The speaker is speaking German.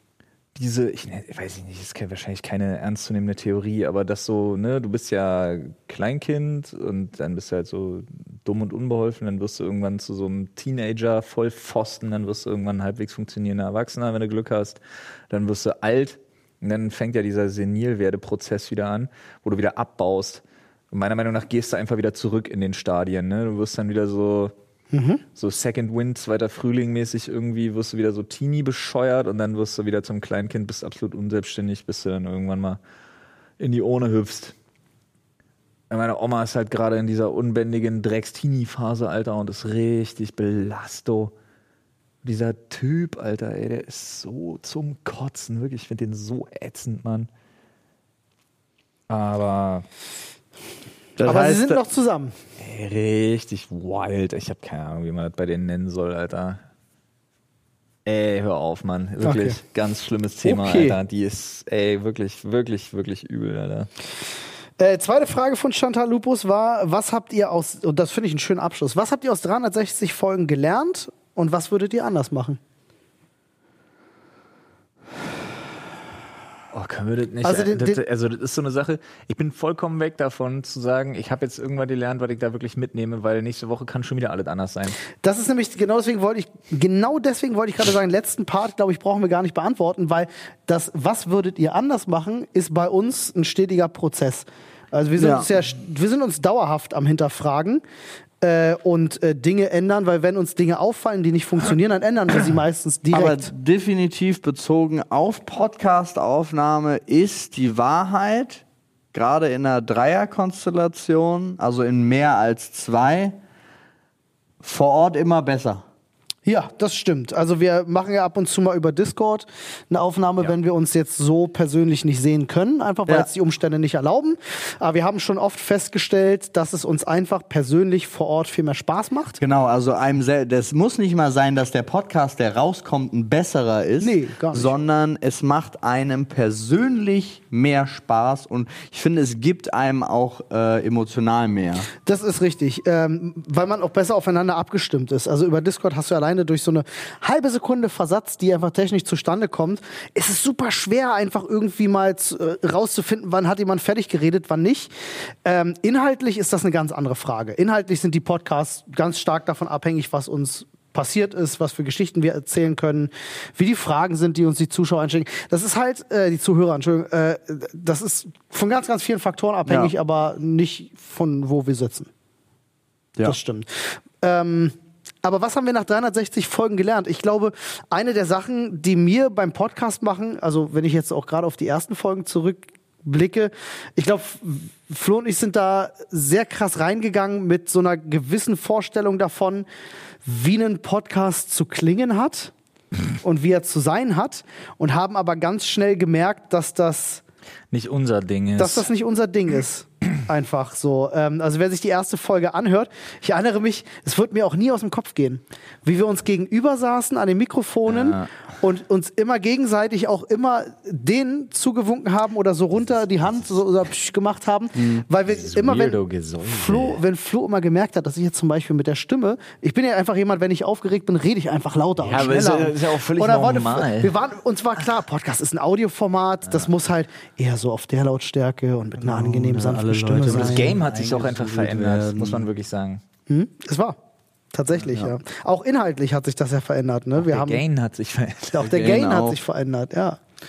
diese, ich, ne- ich weiß nicht, ist ke- wahrscheinlich keine ernstzunehmende Theorie, aber das so, ne, du bist ja Kleinkind und dann bist du halt so dumm und unbeholfen, dann wirst du irgendwann zu so einem Teenager voll Pfosten, dann wirst du irgendwann ein halbwegs funktionierender Erwachsener, wenn du Glück hast, dann wirst du alt und dann fängt ja dieser Senilwerdeprozess wieder an, wo du wieder abbaust. Und meiner Meinung nach gehst du einfach wieder zurück in den Stadien, ne? Du wirst dann wieder so, so Second Wind, zweiter Frühling mäßig irgendwie, wirst du wieder so teeny bescheuert und dann wirst du wieder zum Kleinkind, bist absolut unselbstständig, bis du dann irgendwann mal in die Urne hüpfst. Ja, Meine Oma ist halt gerade in dieser unbändigen Drecks-Teenie-Phase, Alter, und ist richtig belasto. Dieser Typ, Alter, ey, der ist so zum Kotzen, wirklich. Ich finde den so ätzend, Mann. Aber Das Aber heißt, sie sind noch zusammen. Richtig wild. Ich habe keine Ahnung, wie man das bei denen nennen soll, Alter. Ey, hör auf, Mann. Wirklich Okay. ganz schlimmes Thema, Okay. Alter. Die ist, ey, wirklich, wirklich, wirklich übel, Alter. Äh, zweite Frage von Chantal Lupus war, was habt ihr aus, und das finde ich einen schönen Abschluss, was habt ihr aus 360 Folgen gelernt und was würdet ihr anders machen? Oh, können wir das nicht? Also Also, den- das, den- also das ist so eine Sache. Ich bin vollkommen weg davon zu sagen, ich habe jetzt irgendwann gelernt, was ich da wirklich mitnehme, weil nächste Woche kann schon wieder alles anders sein. Das ist nämlich genau deswegen wollte ich genau deswegen wollte ich gerade sagen, letzten Part, glaube ich, brauchen wir gar nicht beantworten, weil das was würdet ihr anders machen, ist bei uns ein stetiger Prozess. Also wir sind Ja. uns ja wir sind uns dauerhaft am hinterfragen äh, und äh, Dinge ändern, weil wenn uns Dinge auffallen, die nicht funktionieren, dann ändern wir sie meistens aber direkt. definitiv bezogen auf Podcast-Aufnahme ist die Wahrheit, gerade in einer Dreierkonstellation, also in mehr als zwei, vor Ort immer besser. Ja, das stimmt. Also wir machen ja ab und zu mal über Discord eine Aufnahme, wenn wir uns jetzt so persönlich nicht sehen können, einfach weil Ja. es die Umstände nicht erlauben. Aber wir haben schon oft festgestellt, dass es uns einfach persönlich vor Ort viel mehr Spaß macht. Genau, also einem sel das muss nicht mal sein, dass der Podcast, der rauskommt, ein besserer ist, Nee, gar nicht. sondern es macht einem persönlich mehr Spaß und ich finde, es gibt einem auch äh, emotional mehr. Das ist richtig, ähm, weil man auch besser aufeinander abgestimmt ist. Also über Discord hast du alleine durch so eine halbe Sekunde Versatz, die einfach technisch zustande kommt, ist es super schwer, einfach irgendwie mal zu, äh, rauszufinden, wann hat jemand fertig geredet, wann nicht. Ähm, inhaltlich ist das eine ganz andere Frage. Inhaltlich sind die Podcasts ganz stark davon abhängig, was uns passiert ist, was für Geschichten wir erzählen können, wie die Fragen sind, die uns die Zuschauer einschicken. Das ist halt, äh, die Zuhörer, Entschuldigung, äh, das ist von ganz, ganz vielen Faktoren abhängig, Ja. aber nicht von wo wir sitzen. Ja. Das stimmt. Ähm, aber was haben wir nach 360 Folgen gelernt? Ich glaube, eine der Sachen, die mir beim Podcast machen, also wenn ich jetzt auch gerade auf die ersten Folgen zurückblicke, ich glaube, Flo und ich sind da sehr krass reingegangen mit so einer gewissen Vorstellung davon, wie ein Podcast zu klingen hat und wie er zu sein hat und haben aber ganz schnell gemerkt, dass das Nicht unser Ding ist. dass das nicht unser Ding ist. Einfach so. Ähm, also wer sich die erste Folge anhört, ich erinnere mich, es wird mir auch nie aus dem Kopf gehen, wie wir uns gegenüber saßen an den Mikrofonen und uns immer gegenseitig auch immer den zugewunken haben oder so runter die Hand so, so psch gemacht haben, weil wir immer Hm. weirdo wenn Gesäusel. Flo, wenn Flo immer gemerkt hat, dass ich jetzt zum Beispiel mit der Stimme, ich bin ja einfach jemand, wenn ich aufgeregt bin, rede ich einfach lauter und Ja, aber schneller. ist ja- ist ja auch völlig Oder warte, normal. wir waren, uns war klar, Podcast ist ein Audioformat, das muss halt eher so auf der Lautstärke und mit Genau, einer angenehmen, sanften Stimme Und das sein. Game hat sich auch einfach verändert, muss man wirklich sagen. Es war. Tatsächlich, ja. Auch inhaltlich hat sich das ja verändert, ne? Wir Der haben, Gain Genau. hat sich verändert. auch der Der Gain Gain hat auch. sich verändert, ja.